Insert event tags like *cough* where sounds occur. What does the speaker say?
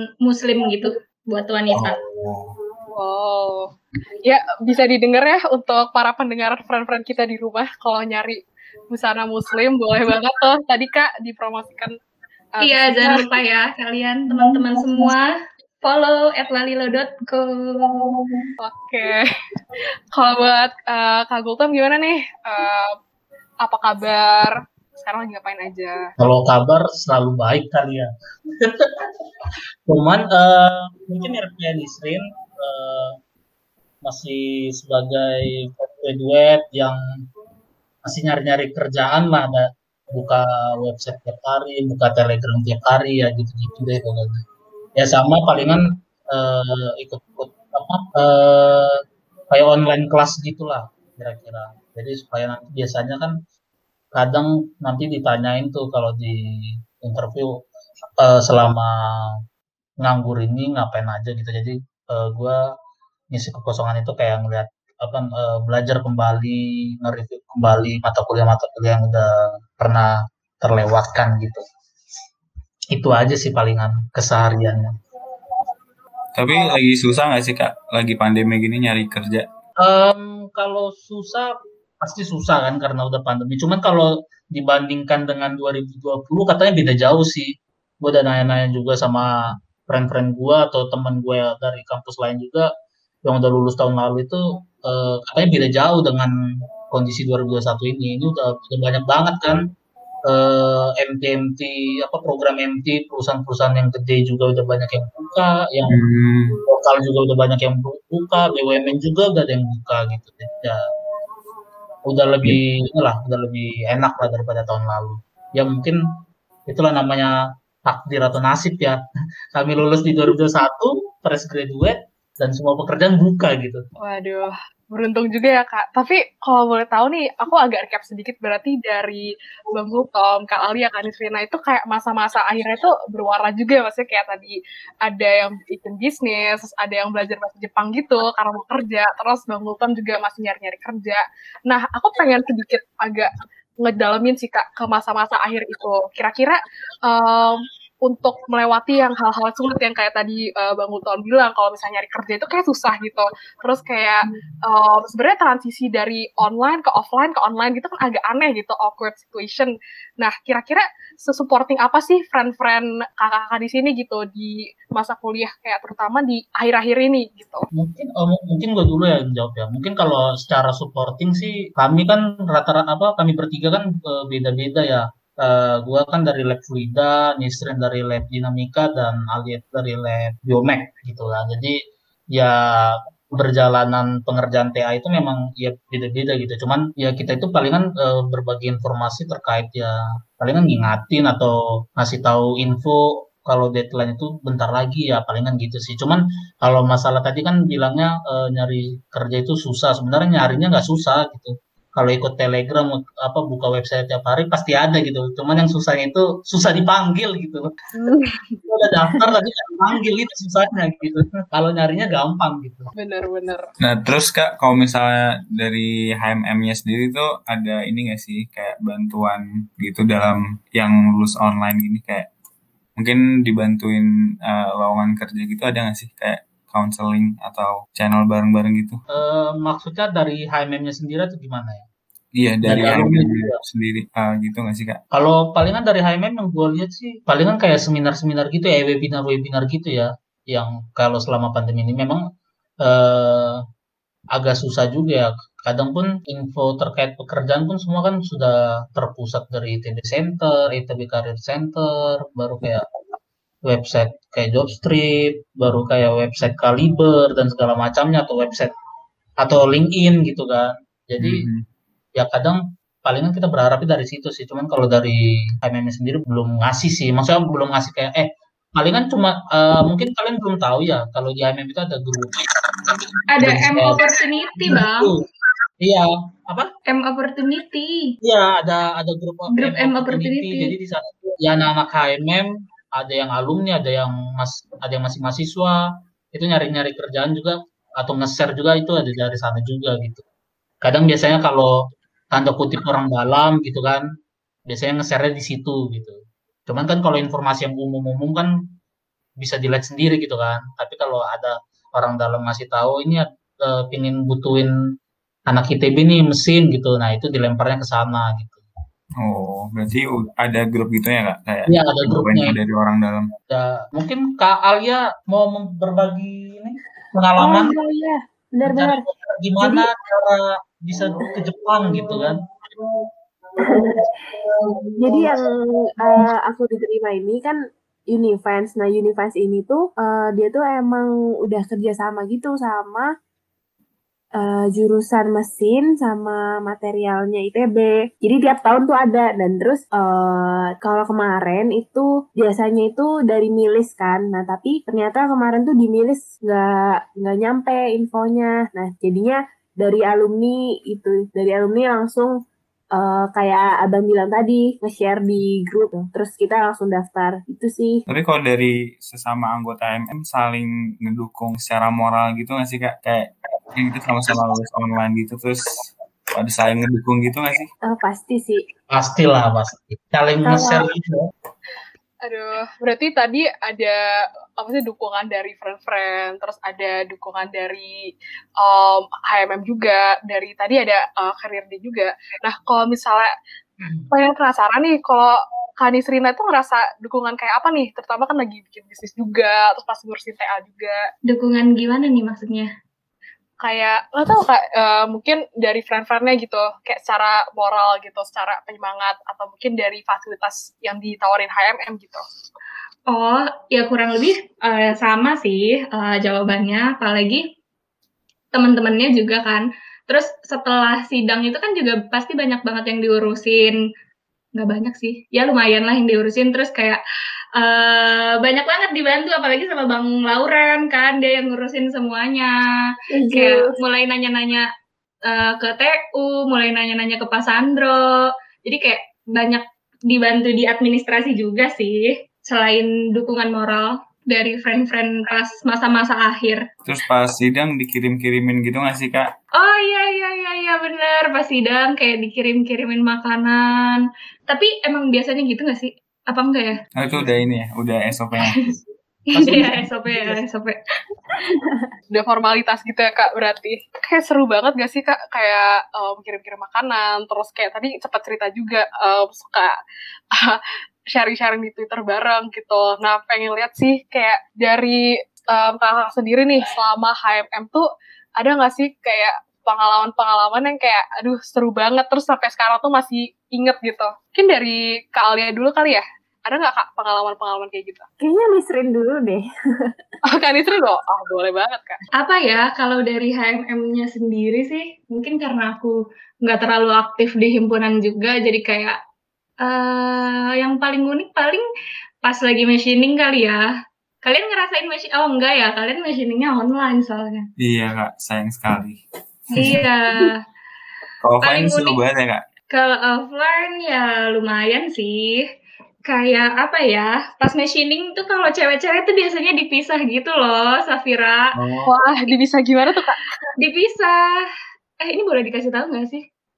muslim gitu buat wanita. Oh. Wow. Ya, bisa didengar ya untuk para pendengar friend-friend kita di rumah kalau nyari busana muslim boleh banget tuh. Tadi Kak dipromosikan uh, Iya, jangan lupa ya kalian teman-teman semua follow at lalilo.co. Oke. Kalau buat uh, Kak Gultom gimana nih? Uh, apa kabar? Sekarang lagi ngapain aja? Kalau kabar selalu baik kali ya. *laughs* Cuman eh, mungkin miripnya Nisrin eh, masih sebagai graduate yang masih nyari-nyari kerjaan lah ada buka website tiap hari, buka telegram tiap hari ya gitu-gitu deh pokoknya. Ya sama palingan eh, ikut-ikut apa eh, kayak online kelas gitulah kira-kira. Jadi supaya nanti biasanya kan kadang nanti ditanyain tuh kalau di interview eh, selama nganggur ini ngapain aja gitu jadi eh, gue ngisi kekosongan itu kayak ngeliat apa eh, belajar kembali nge-review kembali mata kuliah-mata kuliah yang udah pernah terlewatkan gitu itu aja sih palingan kesehariannya Tapi lagi susah nggak sih kak? Lagi pandemi gini nyari kerja? Em, kalau susah pasti susah kan karena udah pandemi. Cuman kalau dibandingkan dengan 2020 katanya beda jauh sih. Gue udah nanya-nanya juga sama friend-friend gue atau teman gue dari kampus lain juga yang udah lulus tahun lalu itu eh, katanya beda jauh dengan kondisi 2021 ini. Ini udah, udah banyak banget kan eh, MT MT apa program MT perusahaan-perusahaan yang gede juga udah banyak yang buka, yang Hmm. lokal juga udah banyak yang buka, BUMN juga udah ada yang buka gitu. Ya, udah lebih inilah, udah lebih enak lah daripada tahun lalu. Ya mungkin itulah namanya takdir atau nasib ya. *laughs* Kami lulus di 2021, fresh graduate, dan semua pekerjaan buka gitu. Waduh, beruntung juga ya Kak. Tapi kalau boleh tahu nih, aku agak recap sedikit berarti dari Bang Gultom, Kak Alia, Kak Nisrina itu kayak masa-masa akhirnya itu berwarna juga ya, maksudnya kayak tadi ada yang bikin bisnis, ada yang belajar bahasa Jepang gitu karena mau kerja, terus Bang Gultom juga masih nyari-nyari kerja. Nah, aku pengen sedikit agak ngedalamin sih Kak ke masa-masa akhir itu. Kira-kira em, untuk melewati yang hal-hal sulit yang kayak tadi eh, Bang Gultom bilang kalau misalnya nyari kerja itu kayak susah gitu. Terus kayak um, sebenarnya transisi dari online ke offline ke online gitu kan agak aneh gitu awkward situation. Nah kira-kira sesupporting apa sih friend-friend kakak-kakak di sini gitu di masa kuliah kayak terutama di akhir-akhir ini gitu. Mungkin oh, mu- mungkin gue dulu ya jawab ya. Mungkin kalau secara supporting sih kami kan rata-rata apa kami bertiga kan eh, beda-beda ya. Eh gua kan dari lab fluida, Nisrin dari lab dinamika dan Aliet dari lab biomek gitu lah. Jadi ya perjalanan pengerjaan TA itu memang ya beda-beda gitu. Cuman ya kita itu palingan eh, berbagi informasi terkait ya palingan ngingatin atau ngasih tahu info kalau deadline itu bentar lagi ya palingan gitu sih. Cuman kalau masalah tadi kan bilangnya eh, nyari kerja itu susah. Sebenarnya nyarinya nggak susah gitu. Kalau ikut Telegram apa buka website tiap hari pasti ada gitu. Cuman yang susahnya itu susah dipanggil gitu. Lu *laughs* Udah daftar tapi nggak dipanggil itu susahnya gitu. Kalau nyarinya gampang gitu. Bener-bener. Nah terus kak kalau misalnya dari HMM-nya sendiri tuh ada ini nggak sih kayak bantuan gitu dalam yang lulus online gini kayak mungkin dibantuin eh, lowongan kerja gitu ada nggak sih kayak counseling atau channel bareng-bareng gitu? Eh, maksudnya dari HMM-nya sendiri atau gimana ya? Iya dari Dari alumni HMM juga. sendiri ah, gitu nggak sih kak? Kalau palingan dari HMM yang gue lihat sih, palingan kayak seminar-seminar gitu ya, webinar-webinar gitu ya, yang kalau selama pandemi ini memang eh, agak susah juga ya. Kadang pun info terkait pekerjaan pun semua kan sudah terpusat dari ITB Center, ITB Career Center, baru kayak website kayak Jobstreet, baru kayak website Kaliber dan segala macamnya atau website atau LinkedIn gitu kan. Jadi Mhm. ya kadang palingan kita berharapnya dari situ sih cuman kalau dari HMM sendiri belum ngasih sih maksudnya belum ngasih kayak eh palingan cuma eh, mungkin kalian belum tahu ya kalau di HMM itu ada grup Ada M opportunity bang. Iya, apa? M opportunity. Iya, ada ada grup Grup M Opportunity. Jadi di sana ya anak-anak HMM, ada yang alumni, ada yang mas ada yang masih mahasiswa, itu nyari-nyari kerjaan juga atau nge-share juga itu ada dari sana juga gitu. Kadang biasanya kalau tanda kutip orang dalam gitu kan, biasanya nge-share di situ gitu. Cuman kan kalau informasi yang umum-umum kan bisa dilihat sendiri gitu kan. Tapi kalau ada orang dalam ngasih tahu ini uh, pingin butuhin anak ITB nih mesin gitu. Nah, itu dilemparnya ke sana gitu. Oh, berarti ada grup gitu ya kak? Kayak Iya, ada grupnya. dari orang dalam. Ya, mungkin Kak Alia mau berbagi ini Oh pengalaman iya iya, benar-benar. cara gimana cara bisa ke Jepang gitu kan? *laughs* Jadi yang eh, aku diterima ini kan Unifans. Nah Unifans ini tuh eh, dia tuh emang udah kerja sama gitu sama eh, jurusan mesin sama materialnya ITB. Jadi tiap tahun tuh ada dan terus eh, kalau kemarin itu biasanya itu dari milis kan. Nah tapi ternyata kemarin tuh di milis nggak nggak nyampe infonya. Nah jadinya dari alumni itu dari alumni langsung eh, kayak abang bilang tadi nge-share di grup terus kita langsung daftar itu sih Tapi kalau dari sesama anggota MM saling ngedukung secara moral gitu nggak sih kak? Kayak kayak kita sama-sama lulus online gitu terus ada saling ngedukung gitu nggak sih? Eh, pasti sih Pastilah pasti. Saling nge-share gitu. Aduh, berarti tadi ada apa sih dukungan dari friend-friend, terus ada dukungan dari um, HMM juga, dari tadi ada uh, karir dia juga. Nah, kalau misalnya pengen penasaran nih, kalau Kanis Rina tuh ngerasa dukungan kayak apa nih? Terutama kan lagi bikin bisnis juga, terus pas ngurusin TA juga. Dukungan gimana nih maksudnya? Kayak, lo tau kak, eh, mungkin dari friend-friendnya gitu, kayak secara moral gitu, secara penyemangat, atau mungkin dari fasilitas yang ditawarin HMM gitu. Oh, ya kurang lebih eh, sama sih eh, jawabannya, apalagi teman-temannya juga kan. Terus setelah sidang itu kan juga pasti banyak banget yang diurusin. Nggak banyak sih, ya lumayan lah yang diurusin. Terus kayak eh, banyak banget dibantu, apalagi sama Bang Lauren kan, dia yang ngurusin semuanya. Kayak mulai nanya-nanya eh, ke TU, mulai nanya-nanya ke Pak Sandro. Jadi kayak banyak dibantu di administrasi juga sih, selain dukungan moral dari friend-friend pas masa-masa akhir. Terus pas sidang dikirim-kirimin gitu nggak sih kak? Oh iya iya iya iya bener pas sidang kayak dikirim-kirimin makanan. Tapi emang biasanya gitu gak sih? Apa enggak ya? Oh, itu udah ini ya, udah SOP-nya. *laughs* Iya SOP ya SOP. *laughs* udah formalitas gitu ya kak berarti kayak seru banget gak sih kak kayak um, kirim-kirim makanan terus kayak tadi sempat cerita juga um, suka *laughs* sharing-sharing di Twitter bareng gitu nah pengen lihat sih kayak dari um, kakak sendiri nih selama HMM tuh ada gak sih kayak pengalaman-pengalaman yang kayak aduh seru banget terus sampai sekarang tuh masih inget gitu mungkin dari Kak Alia dulu kali ya ada nggak kak pengalaman-pengalaman kayak gitu? kayaknya Nisrin dulu deh *laughs* Oh, Kak Nisri loh, oh boleh banget kak. Apa ya kalau dari HMM-nya sendiri sih mungkin karena aku nggak terlalu aktif di himpunan juga jadi kayak eh yang paling unik paling pas lagi machining kali ya. Kalian ngerasain machine? Oh enggak ya, kalian machiningnya online soalnya. Iya kak, sayang sekali. iya. Kalau Paling offline seru unik. banget ya kak. Kalau offline ya lumayan sih. Kayak apa ya? Pas machining tuh kalau cewek-cewek tuh biasanya dipisah gitu loh, Safira. Oh, Wah, bisa gimana tuh kak? Dipisah. Eh ini boleh dikasih tahu nggak sih?